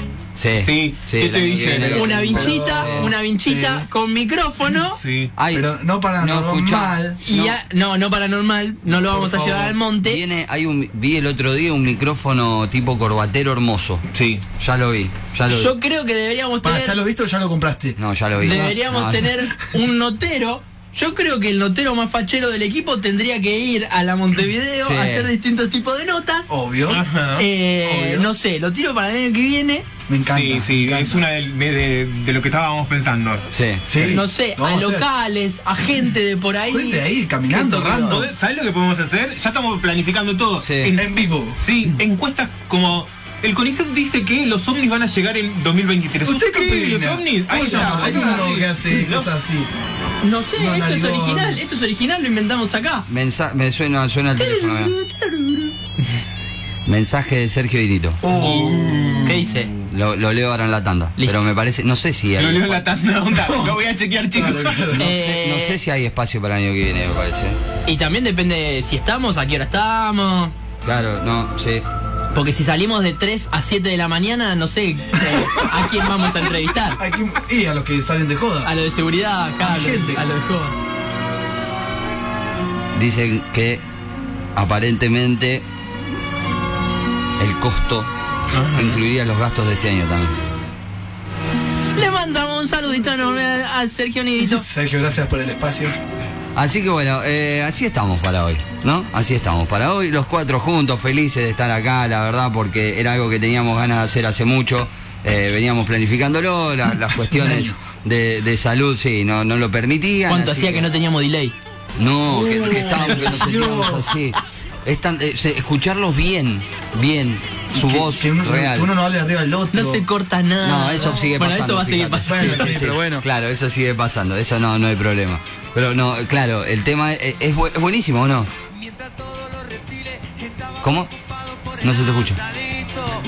Sí. Sí, ¿qué el te año que dije? viene. Una sí, vinchita, pero- una vinchita sí. con micrófono. Sí. Ay, Pero no paranormal. escuchá, Y no. a- no, no paranormal, no lo vamos a favor. llevar al monte. Viene, hay un, vi el otro día un micrófono tipo corbatero hermoso. Sí. Ya lo vi, ya lo Yo vi. creo que deberíamos Para, tener. ¿ya lo viste o ya lo compraste? No, ya lo vi. Deberíamos No, no. tener un notero. Yo creo que el notero más fachero del equipo tendría que ir a la Montevideo Sí. a hacer distintos tipos de notas. Obvio. Ajá. Eh, obvio. no sé, lo tiro para el año que viene. Me encanta. sí, sí, me es encanta. una de, de- de- de lo que estábamos pensando. Sí. Sí, No sé, lo a vamos hacer. locales, a gente de por ahí. Gente ahí, caminando, Gente que random. Pode- ¿Sabés lo que podemos hacer? Ya estamos planificando todo. Sí. En- En vivo. sí, encuestas como. El CONICET dice que los ovnis van a llegar en 2023. ¿Usted qué cree opina? los ovnis? ¿Cómo Ahí se llama? está, Hay cosas uno así. que hace ¿No? cosas así. No sé, esto No, es narigón. original, esto es original, lo inventamos acá. Mensa- me suena, suena el teléfono. mirá. Mensaje de Sergio Dirito. Mm. ¿Qué dice? Lo, lo leo ahora en la tanda. Listo. Pero me parece, no sé si hay. Lo leo en la tanda onda. Lo voy a chequear, chicos. Claro, claro. No, sé, no sé si hay espacio para el año que viene, me parece. Y también depende si estamos, a qué hora estamos. Claro, no, sí. Porque si salimos de 3 a 7 de la mañana, no sé eh, a quién vamos a entrevistar. Hay que- y a los que salen de joda. A lo de seguridad, acá, a lo, Gente. a lo de joven. Dicen que aparentemente el costo incluiría los gastos de este año también. Le mandamos un saludito enorme a Sergio Nidito. Sergio, gracias por el espacio. Así que bueno, eh, así estamos para hoy, ¿no? Así estamos para hoy, los cuatro juntos, felices de estar acá, la verdad, porque era algo que teníamos ganas de hacer hace mucho, eh, veníamos planificándolo, la- las cuestiones de, de salud, sí, no, no lo permitían. ¿Cuánto así eh. hacía que no Uh, teníamos delay? No, que, que estábamos, que nos sentíamos No. así. Es tan- eh, se- escucharlos bien, bien, su Que- voz que uno, real. que uno no hable arriba del otro. No se corta nada. No, eso sigue Ah. bueno, pasando. eso va a seguir fíjate. pasando. Bueno, sí, pero bueno. Claro, eso sigue pasando, eso no, no hay problema. Pero no, claro, el tema es, es bu- es buenísimo, ¿o no? ¿Cómo? No se te escucha.